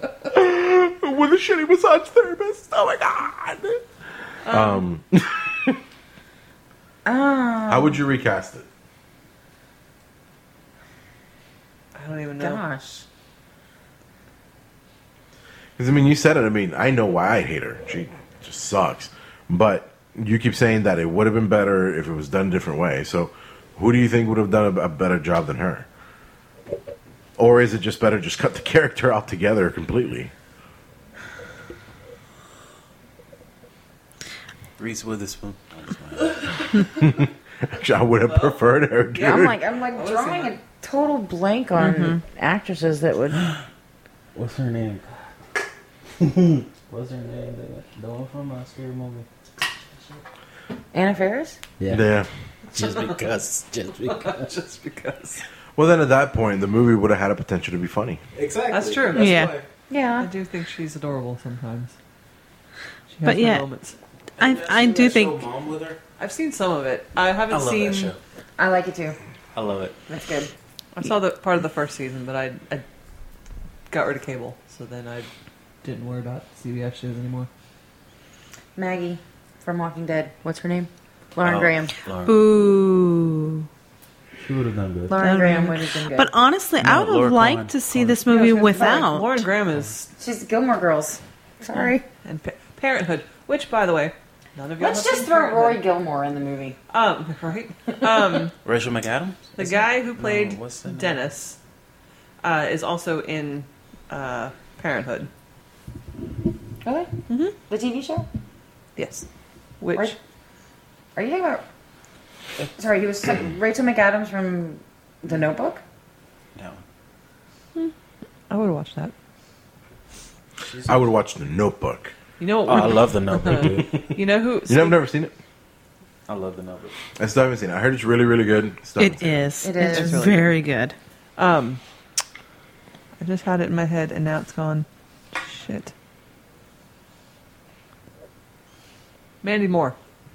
a shitty massage therapist. Oh my god. Um, Oh Ah. How would you recast it? I don't even know. gosh. Because I mean, you said it. I mean, I know why I hate her. She just sucks. But you keep saying that it would have been better if it was done a different way. So, who do you think would have done a, a better job than her? Or is it just better just cut the character out together completely? Reese Witherspoon. Actually, I would have preferred her. Dude. Yeah, I'm like I'm like was drawing that? a total blank on actresses that would What's her name? What's her name? uh, The, the one from my scary movie. Anna Faris? yeah. just because. Just because. just because. Well, then at that point, the movie would have had a potential to be funny. Exactly. That's true. Yeah. why. I Yeah. do think she's adorable sometimes. She has But her yeah. moments. I, Have you I seen do that show think Mom with her. I've seen some of it. I haven't I love seen. that show. I like it too. I love it. That's good. I saw the part of the first season, but I, I got rid of cable, so then I didn't worry about CBS shows anymore. Maggie from Walking Dead. What's her name? Lauren Oh, Graham. Lauren. boo. She would have done good. Lauren Lauren Graham Graham. would have been good. But honestly, I No, would Laura have liked Cohen. to see Cohen. this movie Yeah, I was gonna say, without. Lauren Graham is She's Gilmore Girls. Sorry. and pa- Parenthood, which by the way, none of you. Let's just throw Rory Gilmore in the movie. Um, right. Um, Rachel McAdams. the Is guy it? who No, played what's the name? Dennis uh, is also in uh, Parenthood. Really? Mm-hmm. The TV show? Yes. Which Right. Are you talking about? Sorry, he was Rachel McAdams from The Notebook. That one. I would watch that. I would watch The Notebook. You know Oh, what? I would- love the notebook, dude. You know who? You know, I've never seen it. I love the notebook. I still haven't seen it. I heard it's really, really good. Still haven't It seen is. It It is. is. It's really very good. Um, I just had it in my head, and now it's gone. Shit. Mandy Moore